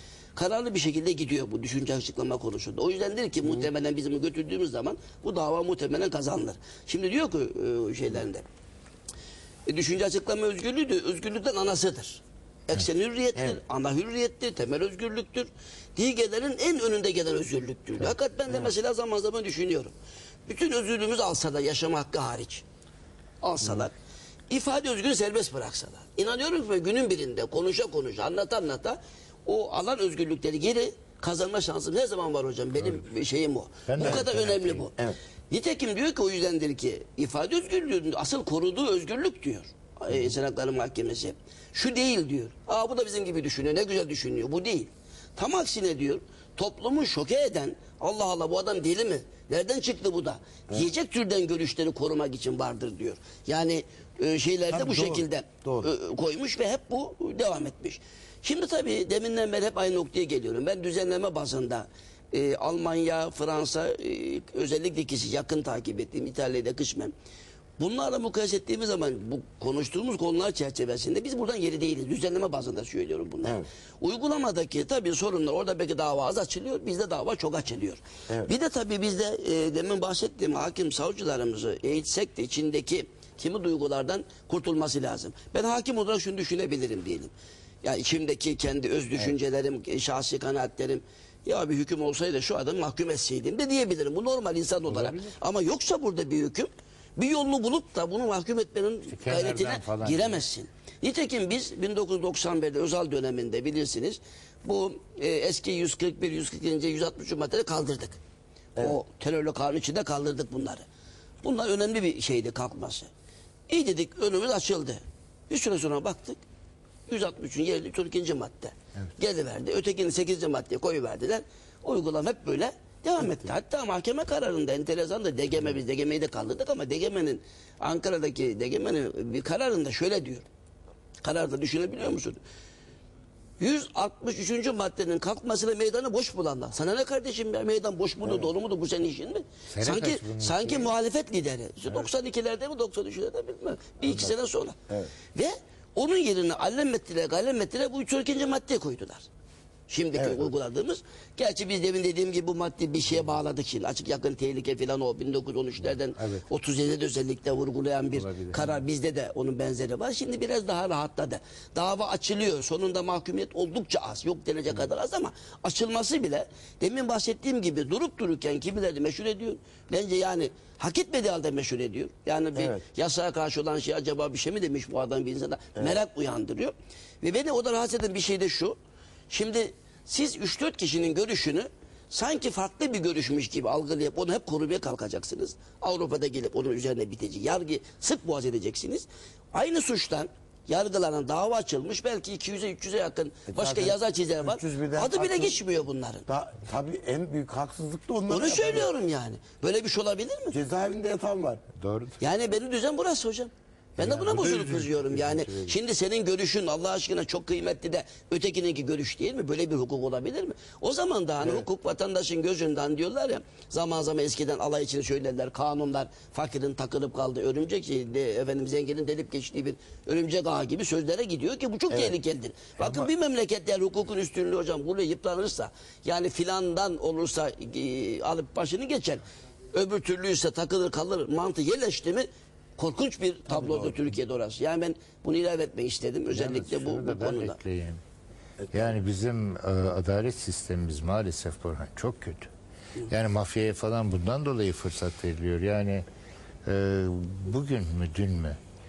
kararlı bir şekilde gidiyor bu düşünce açıklama konusunda. O yüzdendir ki muhtemelen bizim götürdüğümüz zaman bu dava muhtemelen kazanılır. Şimdi diyor ki e, şeylerinde e, düşünce açıklama özgürlüğü de özgürlükten anasıdır. Eksen hürriyettir, ana hürriyettir, temel özgürlüktür. Diğerlerin en önünde gelen özgürlüktür. Fakat ben de mesela zaman zaman düşünüyorum. Bütün özgürlüğümüz alsa da yaşama hakkı hariç alsalar, ifade özgürlüğü serbest bıraksalar. İnanıyorum ki günün birinde konuşa konuşa, anlata anlata o alan özgürlükleri geri kazanma şansım her zaman var hocam. Benim şeyim o. Ben bu kadar evet, önemli bu. Evet. Nitekim diyor ki o yüzdendir ki ifade özgürlüğünün asıl koruduğu özgürlük diyor. İnsan Hakları Mahkemesi. Şu değil diyor. Aa bu da bizim gibi düşünüyor. Ne güzel düşünüyor. Bu değil. Tam aksine diyor toplumu şoke eden Allah Allah bu adam deli mi? Nereden çıktı bu da? Diyecek türden görüşleri korumak için vardır diyor. Yani e, şeylerde Tabii bu doğru, şekilde doğru. e, koymuş ve hep bu devam etmiş. Şimdi tabii deminden beri hep aynı noktaya geliyorum. Ben düzenleme bazında e, Almanya, Fransa e, özellikle ikisi yakın takip ettiğim İtalya'da kısmen. Bunlarla mukayese ettiğimiz zaman bu konuştuğumuz konular çerçevesinde biz buradan geri değiliz. Düzenleme bazında söylüyorum bunları. Evet. Uygulamadaki tabii sorunlar orada belki dava az açılıyor. Bizde dava çok açılıyor. Evet. Bir de tabii bizde e, demin bahsettiğim hakim savcılarımızı eğitsek de içindeki kimi duygulardan kurtulması lazım. Ben hakim olarak şunu düşünebilirim diyelim. Ya içimdeki kendi öz düşüncelerim, e, şahsi kanaatlerim ya bir hüküm olsaydı şu adamı mahkum etseydim de diyebilirim. Bu normal insan olarak. Ama yoksa burada bir hüküm bir yolunu bulup da bunu mahkum etmenin kenardan gayretine giremezsin. Nitekim biz 1991'de özel döneminde bilirsiniz bu e, eski 141, 142. 160. maddeleri kaldırdık. O terörlü kanun içinde kaldırdık bunları. Bunlar önemli bir şeydi kalkması. İyi dedik önümüz açıldı. Bir süre sonra baktık 163'ün yerli 142. madde. Geliverdi. Ötekini 8. maddeye koyuverdiler. Uygulama hep böyle devam etti. Hatta mahkeme kararında enteresan da DGM biz DGM'yi de kaldırdık ama DGM'nin Ankara'daki DGM'nin bir kararında şöyle diyor. Kararda düşünebiliyor musun? 163. maddenin kalkmasıyla meydanı boş bulanlar. Sana ne kardeşim ya meydan boş mudur dolu mudur bu senin işin mi? Sene sanki sanki muhalefet lideri. İşte 92'lerde mi 93'lerde bilmem. Bir iki sene sonra. Evet. Ve onun yerine allem metnine gallem metnine bu 112. maddeye koydular. Şimdiki uyguladığımız. Gerçi biz demin dediğim gibi bu madde bir şeye bağladık şimdi. Açık yakın tehlike falan o 1913'lerden Evet. 37'de özellikle vurgulayan bir Olabilir. karar bizde de onun benzeri var. Şimdi biraz daha rahatladı. Dava açılıyor. Sonunda mahkumiyet oldukça az. Yok denecek kadar az ama açılması bile demin bahsettiğim gibi durup dururken kimileri meşhur ediyor. Bence yani hak etmediği halde meşhur ediyor. Yani bir Evet. yasağa karşı olan şey acaba bir şey mi demiş bu adam bir insana merak uyandırıyor. Ve beni o da rahatsız eden bir şey de şu. Şimdi siz 3-4 kişinin görüşünü sanki farklı bir görüşmüş gibi algılayıp onu hep korumaya kalkacaksınız. Avrupa'da gelip onun üzerine bitecek. Yargı sık boğaz edeceksiniz. Aynı suçtan yargılanan dava açılmış belki 200'e 300'e yakın başka zaten yazar çizer var. 301'den Adı bile geçmiyor bunların. Da, tabii en büyük haksızlık da onlara. Onu söylüyorum yani. Böyle bir şey olabilir mi? Cezaevinde yatan var. Doğru. Yani benim düzen burası hocam. Ben de buna bozulup kızıyorum. Yani Üzücü. şimdi senin görüşün Allah aşkına çok kıymetli de ötekininki görüş değil mi? Böyle bir hukuk olabilir mi? O zaman da hani hukuk vatandaşın gözünden diyorlar ya zaman zaman eskiden alay için söylerler kanunlar fakirin takılıp kaldığı örümcek şeyde efendim zenginin delip geçtiği bir örümcek ağı gibi sözlere gidiyor ki bu çok tehlikelidir. Bakın bir memlekette eğer hukukun üstünlüğü hocam buraya yıpranırsa yani filandan olursa e, alıp başını geçer öbür türlüyse takılır kalır mantı yerleşti mi korkunç bir tablodur Türkiye'de orası. Yani ben bunu ilave etmek istedim özellikle Yalnız bu, şunu bu da ben konuda. ekleyeyim. Yani bizim e, adalet sistemimiz maalesef Burhan çok kötü. Yani mafyaya falan bundan dolayı fırsat veriliyor. Yani e, bugün mü dün mü